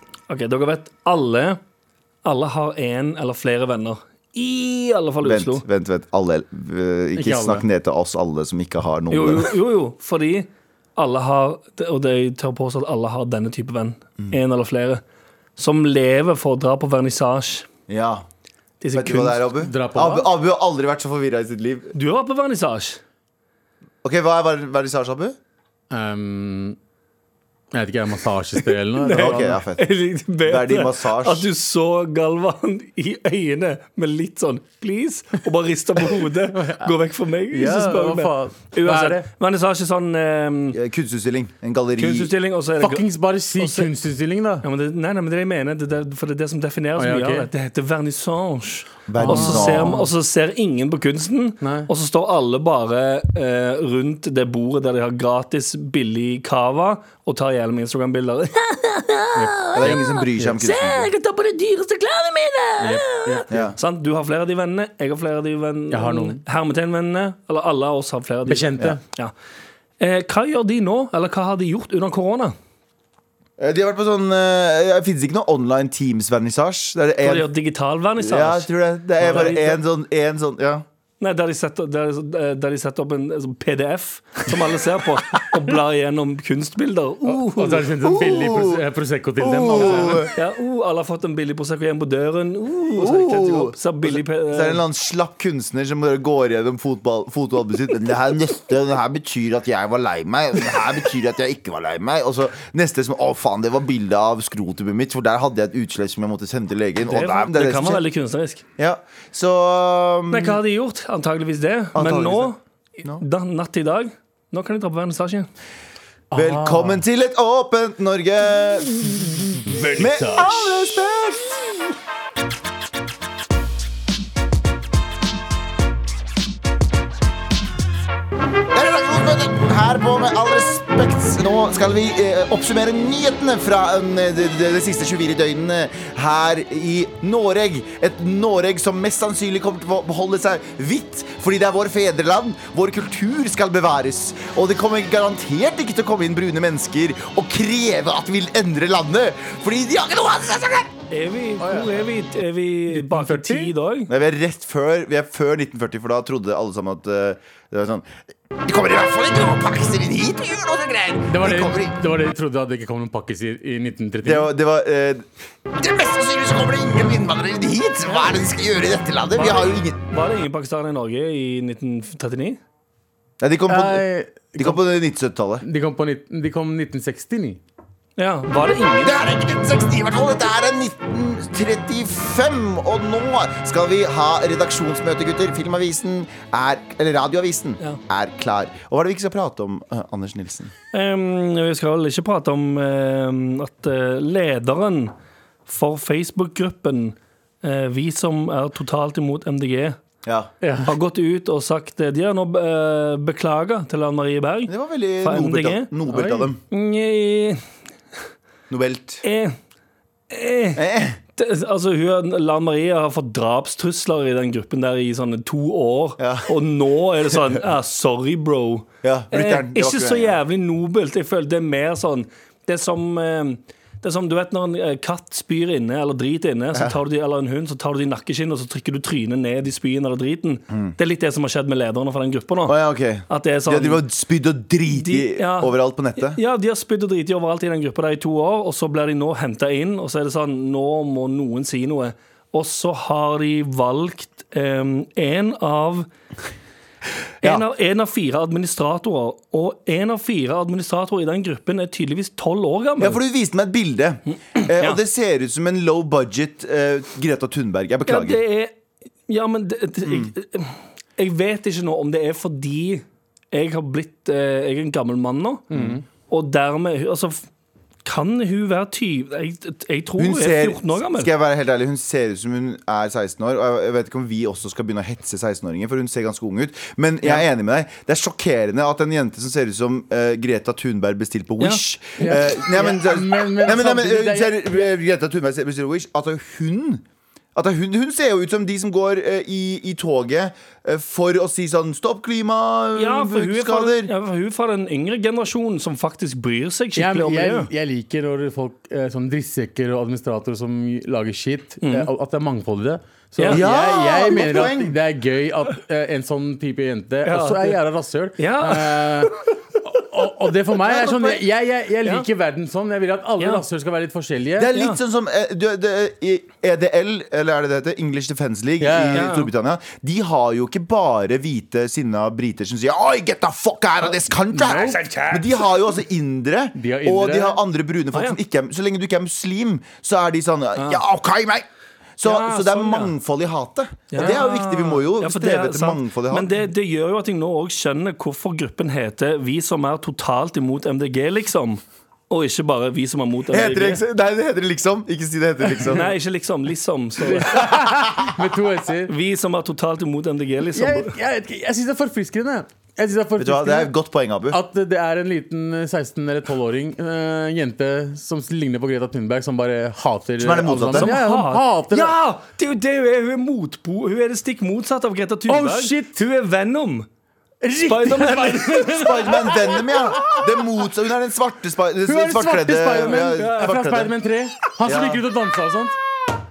Ok, dere vet, alle Alle har en eller flere venner I alle fall i Vent, Oslo vent, vent. Alle, eh, ikke Ikke alle. snakk ned til oss alle som ikke har noen jo, jo, venner. jo, jo, fordi alle har Og det jeg tør påstå at alle har denne type venn Mm. En eller flere Som lever for å dra på vernissage Ja. Disse Vet du hva det er, kunst- Abu? Dra på Abu, hva? Abu har aldri vært så forvirra i sitt liv. Du har vært på vernissage Ok, Hva er ver- vernissasje, Abu? Ehm, jeg vet ikke, er massasjested eller noe? Ok, ja, fett. Jeg likte bedre Verdimassage. At du så Galvan i øynene Med litt sånn, please Og bare rister på hodet Gå vekk fra meg hvis Ja, du spør hva meg. faen? Hva er det? Uansett, vernissage er sånn eh, Eh, Kunstutstilling. En galleri. Kunstutstilling, og så er det Fuckings bare si Og så- kunstutstilling, da. Ja, men det, nei, nei, men det er det jeg mener, det, det, for det er det som definerer Å, så ja, mye ok. av det. Det heter vernissage. Vernissage. Og så ser, og så ser ingen på kunsten, Nei. og så står alle bare eh, rundt det bordet der de har gratis billig cava, og tar i hjel med Instagram-bilder. Ja, Det er ingen som bryr seg om kunsten. jeg kan ta på de dyreste klærne mine! Ja. Sant? Du har flere av de vennene, jeg har flere av de vennene. Jeg har noen. Hermetegnvennene. Eller alle av oss har flere av de. Bekjente. Ja. Eh, hva gjør de nå, eller hva har de gjort under korona? Eh, De har vært på sånn eh, Det finnes ikke noe online Teams-vernissasje. Det er Har de en, gjort digital vernissage? ja, jeg tror det. Det er bare Ja, det er- en sånn, en sånn Ja. Nei, der de setter, der, eh, der de setter opp en sånn PDF som alle ser på, og blar gjennom kunstbilder. Uh, Og så er det sendt en billig pros- eh, Prosecco til dem. alle sånn- ja, uh, alle har fått en billig Prosecco hjem på døren. Uh, og så har de kledd seg opp. Ser billig pe- Så er det en eller annen slapp kunstner som bare går gjennom fotball, fotoalbumet sitt. Det her, neste, det her betyr at jeg var lei meg. Det her betyr at jeg ikke var lei meg. Og så neste som Å, faen, det var bildet av skrotumet mitt, for der hadde jeg et utslett som jeg måtte sende til legen. det, Og der, er- det kan være veldig kunstnerisk. Ja, så um, Nei, hva har de gjort? Antageligvis det. Men nå, Antageligvis Nå? da, natt til i dag, nå kan de dra på vernissasje. Ah. Velkommen til et åpent Norge! Med all respekt! Det er redaksjonsmøte Her på Med all respekt. Nå skal vi eh, oppsummere nyhetene fra eh, de, de, de siste 24 døgnene her i Noreg. Et Noreg som mest sannsynlig kommer til å beholde seg hvitt fordi det er vår fedreland. Vår kultur skal bevares. Og det kommer garantert ikke til å komme inn brune mennesker og kreve at vi vil endre landet. Fordi de har ikke noe annet å gjøre! Er vi, hvor er vi? Er vi bak i 1940? tid òg? Nei, vi er rett før, vi er før 1940, for da trodde alle sammen at eh, det var sånn Det kommer i hvert fall ikke noen pakkiser inn hit på jul og sånne greier! Det var det, kommer i- det var det de trodde, at det ikke kom noen pakkis i, i Det 1939. var, det var eh, Det mest sannsynlig så kommer det ingen innvandrere hit! Hva er det de skal gjøre i dette landet? Vi har jo ingen Var det ingen pakistanere i Norge i 1939? Nei, de kom på, Nei, de kom på 1970-tallet. De kom, på 19, de kom 1969. Ja, var det ingen? Det er ikke 1960 i hvert fall, dette er 1935! Og nå skal vi ha redaksjonsmøte, gutter. Filmavisen er Eller Radioavisen Ja. er klar. Og hva er det vi ikke skal prate om, eh, Anders Nilsen? Em, vi skal vel ikke prate om em, at eh, lederen for Facebook-gruppen eh, Vi som er totalt imot MDG, Ja. har gått ut og sagt eh, De har nå uh, beklaga til Anne Marie Berg. Det var veldig Fra nobelt MDG? av, nobelt Oi. av dem. Nye- Nobelt. eh, eh. Eh. Det, altså, hun, Lan Marie har fått drapstrusler i den gruppen der i sånne to år. Ja. Og nå er det sånn ah, Sorry, bro. Ja, eh, lytteren, det var ikke ikke så det, ja. jævlig nobelt. Jeg føler det er mer sånn Det er som eh, det er som, du vet Når en eh, katt spyr inne eller driter inne, så tar du de, eller en hund, så tar du de i nakkeskinnet og så trykker du trynet ned i spyen eller driten. Det er litt det som har skjedd med lederne fra den gruppa nå. Mm. Å ja, ok. At det er De sånn har drevet og spydd og driti De- ja. overalt på nettet? ja, de har spydd og driti overalt i den gruppa der i to år, og så blir de nå henta inn, og så er det sånn Nå må noen si noe. Og så har de valgt em, en av en, Ja. av, en av fire administratorer, og en av fire administratorer i den gruppen er tydeligvis tolv år gammel. Ja, for du viste meg et bilde. Eh, Mm. Ja. Og det ser ut som en low budget eh, Greta Thunberg. Jeg Ja, beklager. Mm. det er Ja, men det, det, jeg, jeg vet ikke nå om det er fordi jeg har blitt eh, Jeg er en gammel mann nå, Mm. og dermed Altså, f- kan hun være 20 Jeg, jeg tror hun, Hun ser, er 14 år gammel. skal jeg være helt ærlig, hun ser ut som hun er 16 år. Og jeg- jeg vet ikke om vi også skal begynne å hetse 16-åringer, for hun ser ganske ung ut. Men jeg er enig med deg. Det er sjokkerende at en jente som ser ut som eh, Greta Thunberg bestilt på Wish Ja. eh, Nei, men Ja, men- men nei, men- nei, men, eh, samtidig, det ser- eh, Greta Thunberg bestilt på Wish. Altså, hun At det er hun, hun ser jo ut som de som går eh, i, i toget eh, for å si sånn Stopp klima, Ja, for hun er fra, skader. ja, for hun er fra den yngre generasjonen som faktisk bryr seg skikkelig jeg, om jeg, miljø. jeg liker når folk, eh, sånn drittsekker og administratorer som lager shit, eh, at det er mangfold i det. Så Ja. jeg, Ja, jeg godt mener at poeng. det er gøy at eh, en sånn type jente Ja. også er jævla rasshøl. Ja. Eh, og, og det for meg er sånn Jeg, jeg, jeg liker verden sånn. Jeg vil at alle Ja. rasshøl skal være litt forskjellige. Det er litt Ja. sånn som eh, du, det, i EDL, eller er det det heter? English Defense League Ja, ja, i ja. Storbritannia. De har jo ikke bare hvite, sinna briter som sier Oi, get the fuck out of this country! Men de har jo også indere, De har indere. og de har andre brune folk Ah, ja. Ah. som ikke er Så lenge du ikke er muslim, så er de sånn Ja, OK, mate! Så, Ja, så det er sånn, ja. mangfold i hatet. Og det er jo viktig. Vi må jo Ja, for det er streve etter sant. mangfold i Men hatet. det, det gjør jo at jeg nå òg skjønner hvorfor gruppen heter 'Vi som er totalt imot MDG', liksom. Og ikke bare 'Vi som er mot Heter det, MDG'. ikke- nei, det heter liksom. Ikke si det heter liksom. Nei, ikke liksom. Liksom. står det. Med to s-er. Vi som er totalt imot MDG, Jeg, liksom. jeg, jeg, jeg syns det er forfriskende. Jeg synes det er Vet du hva, forfriskende Det er et godt poeng, Abu. At det er en liten 16- eller 12-åring eh, jente som ligner på Greta Thunberg, som bare hater Som er det motsatte. alle sammen. Som Ja, ja, hun hater det. ja! Det er jo det hun er. Hun er, motbo, hun er det stikk motsatte av Greta Thunberg. Oh, shit! Hun er Venom. Riktig! Spiderman. Spiderman Venom, ja. Det motsatte. Hun er den svarte spi- den Hun er den svarte svartkledde- Spiderman ja, ja, fra svartkledde. Spiderman 3. Han som Ja. gikk ut og dansa og sånt.